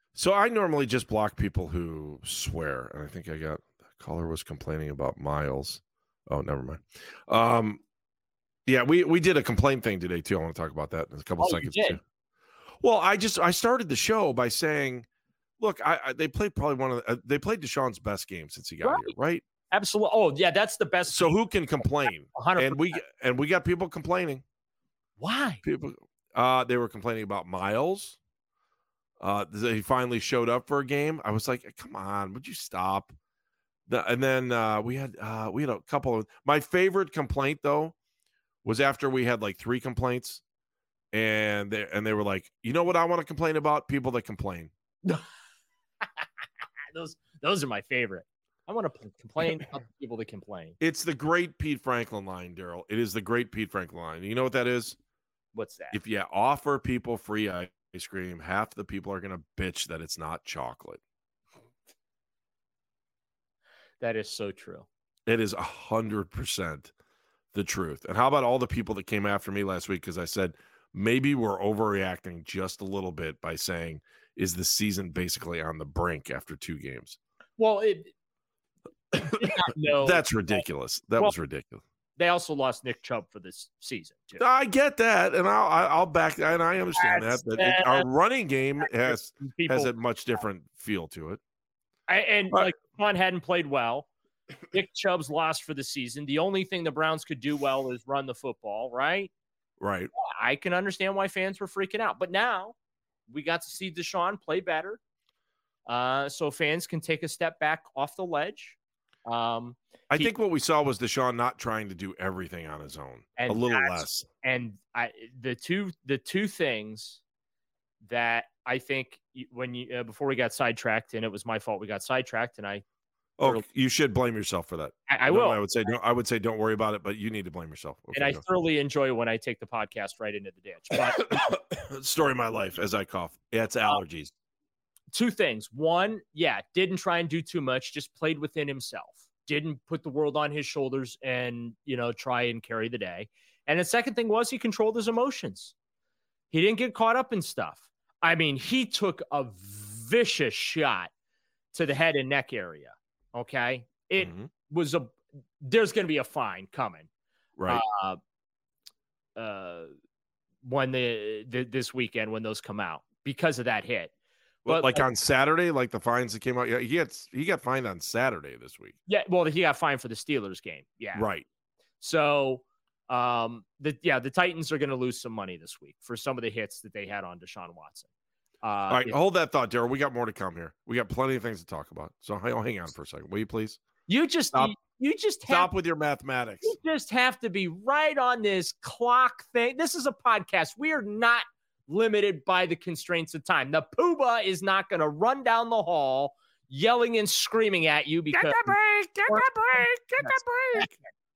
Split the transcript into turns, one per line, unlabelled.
So I normally just block people who swear, and I think I got the caller was complaining about Miles. Oh, never mind. Um, yeah, we we did a complaint thing today too. I want to talk about that in a couple
Oh, you
seconds.
did?
Too. Well, I just I started the show by saying, look, I, I they played probably one of the, uh, they played Deshaun's best game since he got
Right.
here, right?
Absolutely. Oh yeah, that's the best.
So who can complain?
100%.
And we and we got people complaining.
why?
People, uh, they were complaining about Miles. Uh, that he finally showed up for a game. I was like, "Come on, would you stop?" The, and then uh, we had uh, we had a couple of my favorite complaint though was after we had like three complaints, and they and they were like, "You know what I want to complain about? People that complain."
those those are my favorite. I want to complain. I'll be able to complain.
It's the great Pete Franklin line, Daryl. It is the great Pete Franklin line. You know what that is?
What's that?
If you offer people free ice cream, half the people are going to bitch that it's not chocolate.
that is so true.
It is a hundred percent the truth. And how about all the people that came after me last week? Because I said maybe we're overreacting just a little bit by saying is the season basically on the brink after two games?
Well, it. no,
That's ridiculous. That
Well-
was ridiculous.
they also lost Nick Chubb for this season too.
I get that, and I'll I- I'll back that, and I understand
That's-
that. But it- our running game has
People,
has a much different feel to it.
I, and
Right.
like Juan hadn't played well. Nick Chubb's lost for the season. The only thing the Browns could do well is run the football, right?
Right.
I can understand why fans were freaking out. But now we got to see Deshaun play better. Uh, so fans can take a step back off the ledge. Um,
I
He-
think what we saw was Deshaun not trying to do everything on his own. A
And
little
that's-
less.
and I the two the two things that I think you- when you uh, before we got sidetracked and it was my fault we got sidetracked and I
Oh, you should blame yourself for that.
I, I
No,
will
I would say don't, I would say don't worry about it, but you need to blame yourself.
and I thoroughly enjoy when I take the podcast right into the ditch. But
go. story of my life as I cough. Yeah,
Uh,
it's allergies.
two things: one, yeah, didn't try and do too much; just played within himself. Didn't put the world on his shoulders and you know try and carry the day. And the second thing was he controlled his emotions. He didn't get caught up in stuff. I mean, he took a vicious shot to the head and neck area. Okay, it uh,
Mhm.
was a. There's going to be a fine coming.
Right.
uh, when the, the this weekend when those come out because of that hit.
Well,
but,
like on Saturday, like the fines that came out. Yeah, he got he got fined on Saturday this week.
Yeah, well, he got fined for the Steelers game. Yeah,
Right.
So, um, the yeah, the Titans are going to lose some money this week for some of the hits that they had on Deshaun Watson. Uh,
All right. oh,
if-
Hold that thought, Daryl. We got more to come here. We got plenty of things to talk about. So hang hang on for a second. Will you please
you just
stop.
you just have
stop with your mathematics?
you just have to be right on this clock thing. This is a podcast. We are not limited by the constraints of time. The Pooba is not going to run down the hall yelling and screaming at you because
break. Get the break. Get the break.